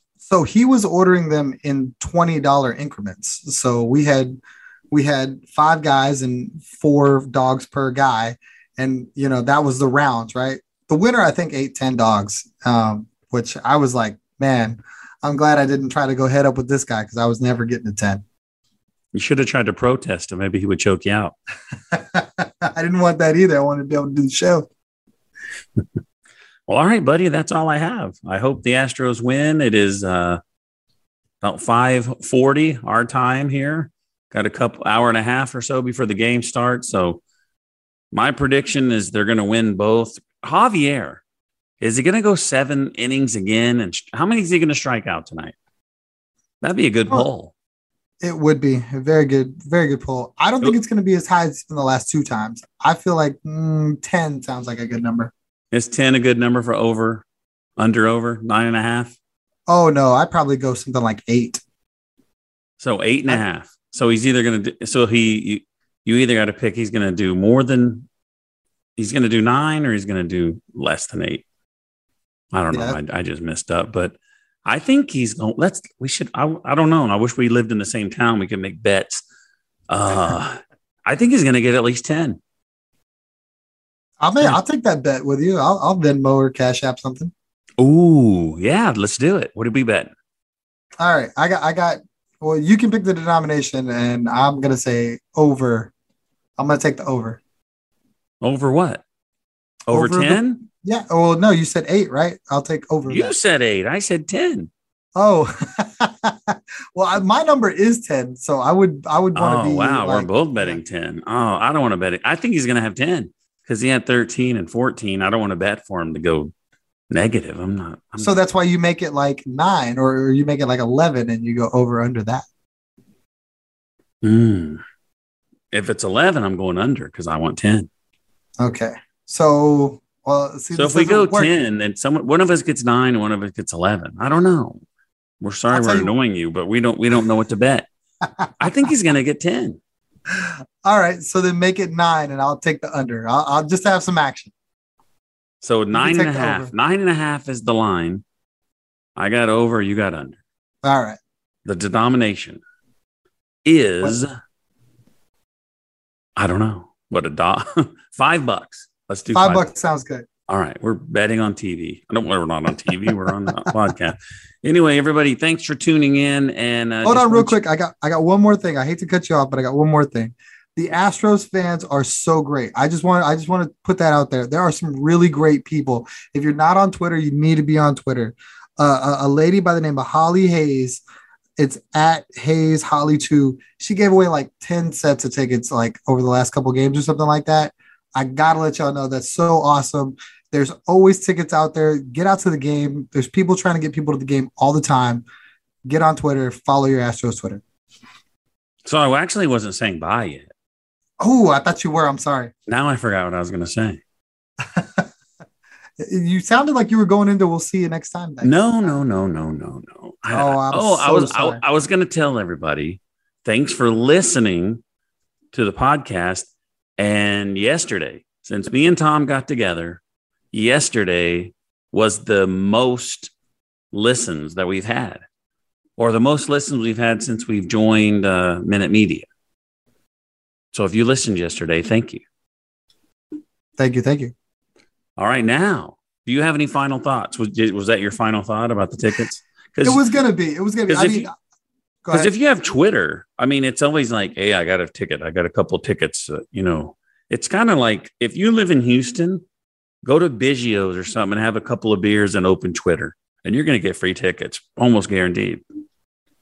So he was ordering them in twenty dollar increments. So we had we had five guys and four dogs per guy, and you know that was the rounds, right? The winner, I think, ate ten dogs, um, which I was like, man, I'm glad I didn't try to go head up with this guy because I was never getting a ten. You should have tried to protest him. Maybe he would choke you out. I didn't want that either. I wanted to be able to do the show. Well, all right, buddy. That's all I have. I hope the Astros win. It is uh, about five forty our time here. Got a couple hour and a half or so before the game starts. So my prediction is they're going to win both. Javier, is he going to go seven innings again? And how many is he going to strike out tonight? That'd be a good Well, poll. It would be a very good, very good poll. I don't think it's going to be as high as it's been the last two times. I feel like mm, 10 sounds like a good number. Is ten a good number for over, under, over nine and a half? Oh, no, I'd probably go something like eight. So eight and a half. So he's either going to so he, you, either got to pick, he's going to do more than, he's going to do nine or he's going to do less than eight. I don't know. I, I just messed up, but I think he's going, let's, we should, I, I don't know. I wish we lived in the same town. We could make bets. Uh, I think he's going to get at least 10. I'll, make, I'll take that bet with you. I'll, I'll Venmo or Cash App something. Ooh, yeah. Let's do it. What did we bet? All right. I got, I got, well, you can pick the denomination and I'm going to say over. I'm going to take the over. Over what? Over, 10? Yeah. Well, no, you said eight, right? I'll take over. You that. said eight. I said 10. Oh, well, I, my number is 10. So I would, I would want to Oh, be. wow. like- We're both betting 10. Oh, I don't want to bet it. I think he's going to have 10 because he had 13 and 14. I don't want to bet for him to go negative. I'm not. I'm So that's why you make it like nine or you make it like 11 and you go over under that. Mm. If it's 11, I'm going under because I want 10. Okay. So, well, see, So if we go work. 10, 10, then someone, one of us gets nine and one of us gets 11. I don't know. We're sorry I'll we're you- annoying you, but we don't, we don't know what to bet. I think he's going to get 10. all right. So then make it nine and I'll take the under. I'll, I'll just have some action. So nine and a half. Nine and a half is the line. I got over, you got under. All right. The denomination is I don't know what a dot five bucks. Let's do Five five, bucks sounds good. All right, we're betting on TV. I don't. We're not on TV. We're on the podcast. Anyway, everybody, thanks for tuning in. And uh, Hold on real want you- quick. I got I got one more thing. I hate to cut you off, but I got one more thing. The Astros fans are so great. I just want I just want to put that out there. There are some really great people. If you're not on Twitter, you need to be on Twitter. Uh, a, a lady by the name of Holly Hayes. It's at Hayes Holly two. She gave away like ten sets of tickets like over the last couple games or something like that. I gotta let y'all know that's so awesome. There's always tickets out there. Get out to the game. There's people trying to get people to the game all the time get on Twitter, follow your Astros Twitter. So I actually wasn't saying bye yet. Oh, I thought you were. I'm sorry. Now I forgot what I was going to say. You sounded like you were going into. We'll see you next time. No, no, no, no, no, no. I- Oh, I'm oh, I was, sorry. I, I was going to tell everybody. Thanks for listening to the podcast. And yesterday, since me and Tom got together, yesterday was the most listens that we've had, or the most listens we've had since we've joined uh, Minute Media. So if you listened yesterday, thank you. Thank you, thank you. All right, now, do you have any final thoughts? Was, was that your final thought about the tickets? It was gonna be. It was gonna be. 'cause I mean, Because if you have Twitter, I mean, it's always like, hey, I got a ticket. I got a couple tickets. Uh, you know, it's kind of like if you live in Houston, go to Biggio's or something and have a couple of beers and open Twitter, and you're going to get free tickets, almost guaranteed.